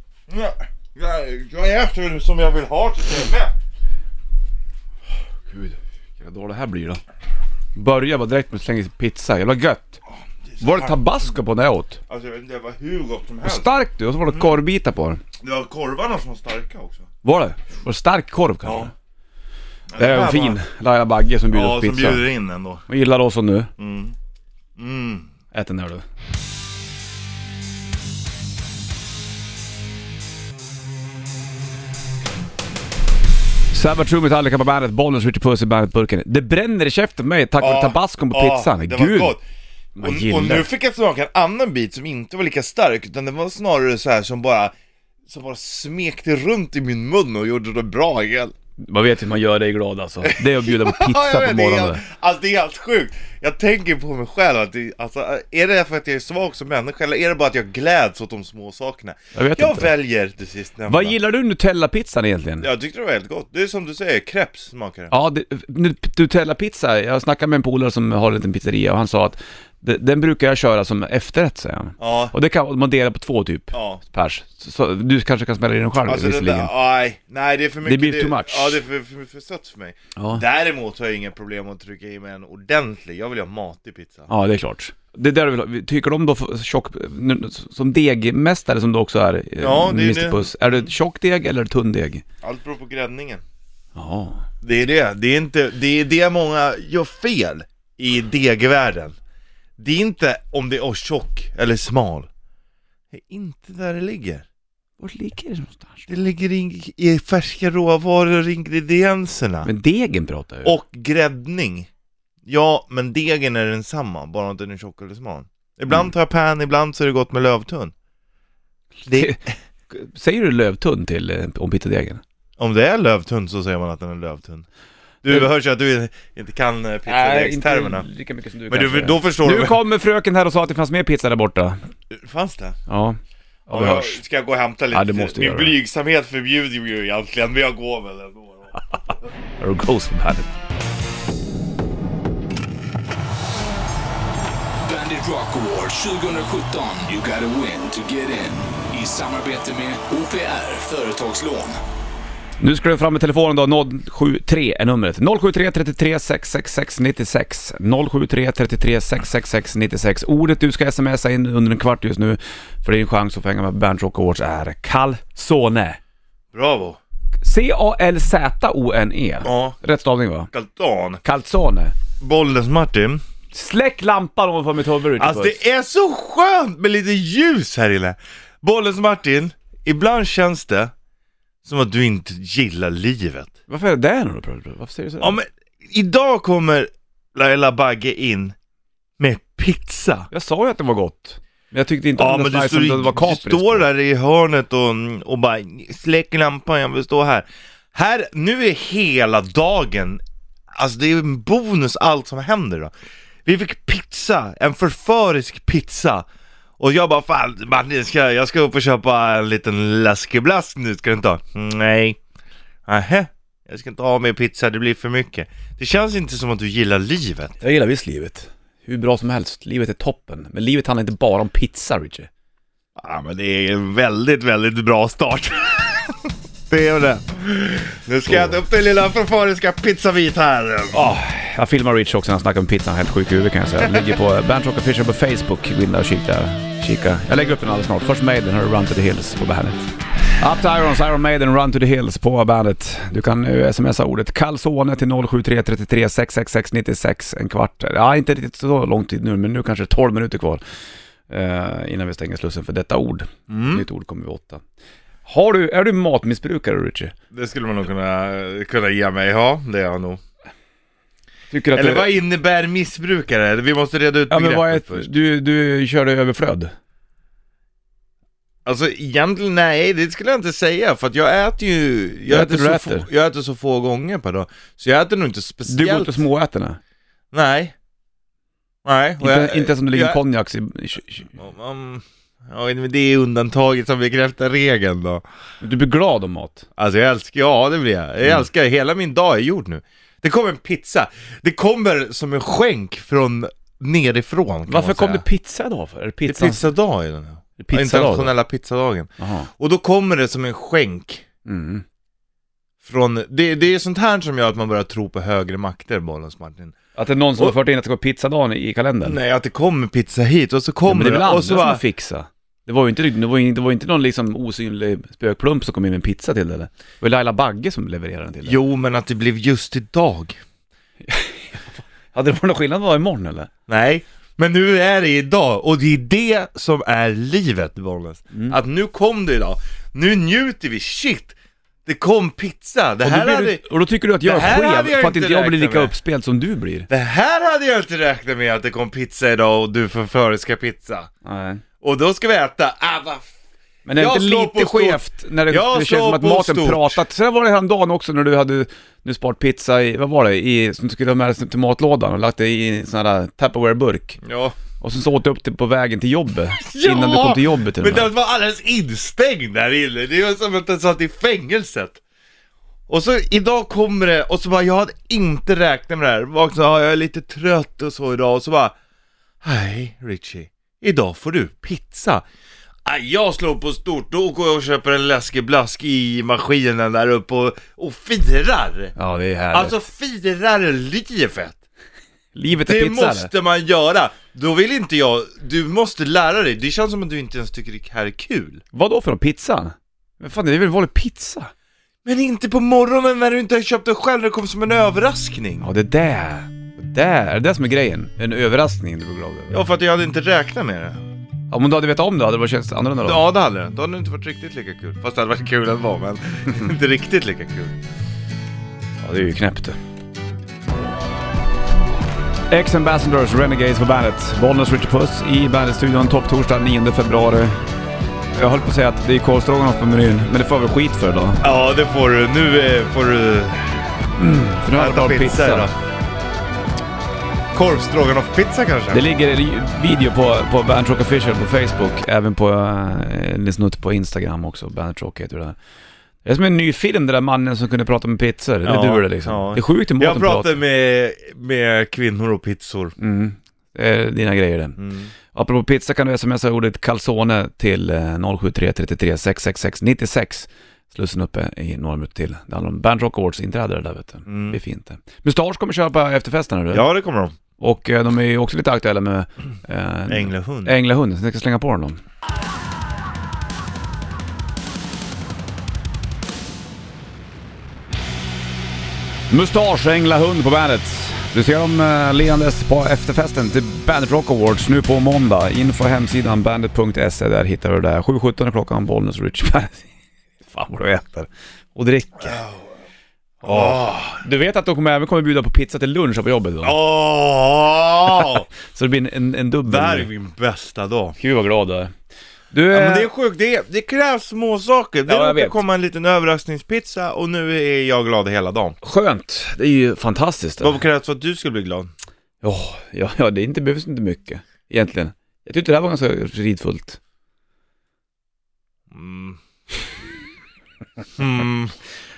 Ja. Jag, jag äter det som jag vill ha till TV. Gud, vilken dålig det här blir då. Börja bara direkt med att slänga i sig pizza, jävla gött. Var det tabasco på när jag åt? Alltså jag vet inte, det var hur gott som Vad helst. starkt du, och så var det korvbitar på den. Det var korvarna som var starka också. Var det? Var det stark korv kanske? Ja, Det är här en fin var- Laila Bagge som bjuder Ja, oss som pizza. bjuder in ändå. Hon gillar oss och nu. Mm. Mm. Ät den där du. Sabbath True Metallica på bandet, Bollnäs, Ritchie Puss i bandet-burken. Det bränner i käften på mig tack vare tabascon på pizzan. det Gud! var gott. man Och, gillar och det. nu fick jag smaka en annan bit som inte var lika stark, utan det var snarare så här som bara som bara smekte runt i min mun och gjorde det bra igen. Man vet hur man gör dig glad alltså. Det är att bjuda på Ja, pizza på jag vet, det är morgonen. helt- Alltså det är helt sjukt. Jag tänker på mig själv att det, alltså, är det för att jag är svag som människa eller är det bara att jag gläds åt de små sakerna? Jag vet jag inte. väljer det sistnämnda. Vad gillar du Nutella-pizzan egentligen? Ja, Jag tyckte det var helt gott. Det är som du säger, crepes smakar det. det, Nutella-pizza. Jag snackade med en polare som har en liten pizzeria och han sa att De- Den brukar jag köra som efterrätt säger han. Ja, Och det kan man dela på två typ, ja. pers. Så, så du kanske kan smälla in den själv Alltså det visserligen. där, nej, nej det är för mycket blir too much. Ja det är för, för, för sött för mig Ja. Däremot har jag inga problem att trycka i mig en ordentlig, jag vill ha mat i pizza Ja, det är klart. Det är där du vill ha. Tycker de då för- tjock, nu- som degmästare som du också är, eh, Ja, det är Mr det. Puss. Är det tjock deg eller tunn deg? Allt beror på gräddningen Ja. Det är det, det är inte, det är det många gör fel i degvärlden Det är inte om det är tjock eller smal Det är inte där det ligger Vart ligger det någonstans? Det ligger i, i färska råvaror, ingredienserna Men degen pratar ju. Och gräddning Ja, men degen är densamma, bara att den är tjock eller smal Ibland tar jag pan, ibland så är det gott med lövtunn det, Säger du lövtunn till eh, om pizzadegen? Om det är lövtunn så säger man att den är lövtunn Du Det- hörs ju att du inte kan eh, pizzadegstermerna lika mycket som du Men du, då förstår Nu du kommer fröken här och sa att det fanns mer pizza där borta. Fanns det? Ja. Ja, vi jag- hörs. Ska jag gå och hämta lite? Ja, det måste du Min göra. blygsamhet förbjuder ju egentligen, men jag går väl ändå There goes for bad. Bandit Rock Award 2017. You gotta win to get in. I samarbete med OPR Företagslån. Nu ska du fram med telefonen då, 073 är numret. 073 33 666 96. 073 33 666 96. Ordet du ska smsa in under en kvart just nu, för din chans att få hänga med på Bernt Rock Awards är Calzone. Bravo! C-A-L-Z-O-N-E. Ja, Rätt stavning va? Galtan Calzone. Bollens Martin Släck lampan om du får mitt huvud ut. Alltså det är så skönt med lite ljus här inne! Bollens Martin, ibland känns det som att du inte gillar livet Varför är det där nu då? Varför säger du så? Ja men, idag kommer Laila Bagge in med pizza Jag sa ju att det var gott. Men jag tyckte inte Ja att det men var du, nice står, som det var du kapris står på. där i hörnet och, och bara släck lampan, jag vill stå här. Här, nu är hela dagen, alltså det är en bonus allt som händer då. Vi fick pizza, en förförisk pizza. Och jag bara fan Martin, ska, jag ska upp och köpa en liten läskeblask nu, ska du inte ha? Nej. Nähä, jag ska inte ha mer pizza, det blir för mycket. Det känns inte som att du gillar livet. Jag gillar visst livet. Hur bra som helst. Livet är toppen. Men livet handlar inte bara om pizza, Richie. Ja men det är en väldigt, väldigt bra start. det är det. Nu ska jag äta upp den lilla förföriska pizzabit här. Ah, jag filmar Richie också när han snackar om pizza. Han är Helt sjuk i huvudet kan jag säga. Ligger på Bernt Rock Official på Facebook. Vill ni kika där? Kika. Jag lägger upp den alldeles snart. Först Maiden, här är Run to the Hills på bandet. Up to Irons, Iron Maiden, Run to the Hills på bandet. Du kan nu smsa ordet calzone till 07333 666 96 en kvart. Ja, inte riktigt så lång tid nu, men nu kanske 12 minuter kvar. eh, innan vi stänger slussen för detta ord. Mm. Nytt ord kommer vi åtta. Har du, är du matmissbrukare Richie? Det skulle man nog kunna, kunna ge mig, ja det är jag nog. Tycker att Eller det- vad innebär missbrukare? Vi måste reda ut Ja begreppet men vad är, först. du, du körde överflöd? Alltså egentligen, nej det skulle jag inte säga för att jag äter ju, jag Äter äter, du så, äter? Få, jag äter så få gånger per dag. Så jag äter nog inte speciellt. Du går inte och småäter nej? Nej. Nej. och Inte, jag- inte som det ligger jag- konjaks i... i- i- Om- om- Ja, men det är undantaget som bekräftar regeln då. Du blir glad om mat. Alltså jag älskar, ja det blir jag. Jag Mm. älskar, hela min dag är gjord nu. Det kommer en pizza. Det kommer som en skänk från nerifrån kan Varför man kom det säga. pizza idag för? Är det Det är pizza? pizzadag i den här. pizzadag Internationella pizzadagen. Jaha. Och då kommer det som en skänk Mm. från, det, det är sånt här som gör att man börjar tro på högre makter, Bollens Martin. Att det är någon som Och- har fört in att det ska vara pizzadagen i kalendern? Nej, att det kommer pizza hit och så Ja, kommer Mm. men det är väl det, andra och så som bara, har fixat? Det var ju inte, det var ju, det var ju inte någon liksom osynlig spökplump som kom in med en pizza till det eller? Det var Laila Bagge som levererade den till dig. Jo, men att det blev just idag. Hade det varit någon skillnad vad det var imorgon eller? Nej, men nu är det idag och det är det som är livet Bollnäs. Mm. Att nu kom det idag, nu njuter vi, shit! Det kom pizza, det Och då, här, blir hade, du, och då tycker du att jag Det här är hade skev jag för att inte inte jag blir räknat lika med. uppspelt som du blir? det här hade jag inte räknat med att det kom pizza idag och du förföriska pizza. Nej. Och då ska vi äta, ah, vad f- Men är det Jag inte slår lite på stort. skevt när det, Jag det känns som slår att på maten stort. pratat? Sen var det häromdagen också när du hade nu sparat pizza i, vad var det, i, som du skulle ha med dig till matlådan och lagt det i en sån här Tupperware-burk. ja. Och sen så åt du upp det på vägen till jobbet, innan du kom till jobbet till Men och med. den var alldeles instängd där inne, det var som att den satt i fängelset. Och så idag kommer det, och så bara jag hade inte räknat med det här, Vaknade, ja, jag är lite trött och så idag, och så bara Hej Richie, idag får du pizza. Ah, Jag slår på stort, då går jag och köper en läskeblask i maskinen där uppe och, och firar! Ja, det är härligt. Alltså firar livet! Livet är Det pizza eller? måste man göra! Då vill inte jag, du måste lära dig, det känns som att du inte ens tycker det här är kul. Vad då för något? Pizzan? Men fan, det är väl vanlig pizza? Men inte på morgonen när du inte har köpt det själv, det kommer som en överraskning. Ja, det där. Det där. Är det det som är grejen? En överraskning du blir glad över? Ja, för att jag hade inte räknat med det. Ja, men du hade vetat om det hade det varit känts annorlunda då? Ja, det hade det. Då hade det inte varit riktigt lika kul. Fast det hade varit kul ändå, men inte riktigt lika kul. Ja, det är ju knäppt det. Ex Ambassadors, Renegades på bandet. Bollnäs Richard Puss i bandetstudion. Topp torsdag 9 februari. Jag höll på att säga att det är korvstroganoff på menyn, men det får jag väl skit för idag. Ja, det får du. Nu eh, får du För nu har jag äta tagit pizza, pizza. idag. Korv stroganoff-pizza kanske? Det ligger en video på, på Bandrock official på Facebook, även på eh, en snutt på Instagram också, Bandrock heter det där. Det är som en ny film, den där mannen som kunde prata med pizzor. Det är Ja, du det liksom. ja. Det är sjukt hur jag maten pratar. pratar med, med kvinnor och pizzor. Mm. Det är dina grejer det. Apropå pizza kan du smsa ordet calzone till eh, 073 666 96. Slussen uppe i några minuter till. Det handlar om Bandrock Awards inträde det där vet du. Det blir fint det. Mustasch kommer köra på efterfesten du. Ja, det kommer de. Och eh, de är ju också lite aktuella med eh, Änglahund. Änglahunden, så jag ska slänga på honom. Mustasch, änglahund på bandet. Du ser dem eh, leendes på efterfesten till Bandit Rock Awards nu på måndag. In på hemsidan bandit.se, där hittar du det. 7.17 är klockan, Bollnäs Rich Bandit. Fan vad du äter. Och dricker. Åh! Du vet att de kommer även kommer bjuda på pizza till lunch här på jobbet då? Åh! Så det blir en, en, en dubbel... Det här är min bästa dag. Gud vad glad du är. Du, Ja, men det eh, är sjukt, det, är, det krävs små saker. Det Ja, jag råkar vet. komma en liten överraskningspizza och nu är jag glad hela dagen. Skönt, det är ju fantastiskt. Vad krävs för att du skulle bli glad? Ja, ja, ja, det är inte, behövs inte mycket egentligen. Jag tyckte det här var ganska ridfullt. Mm. Mm.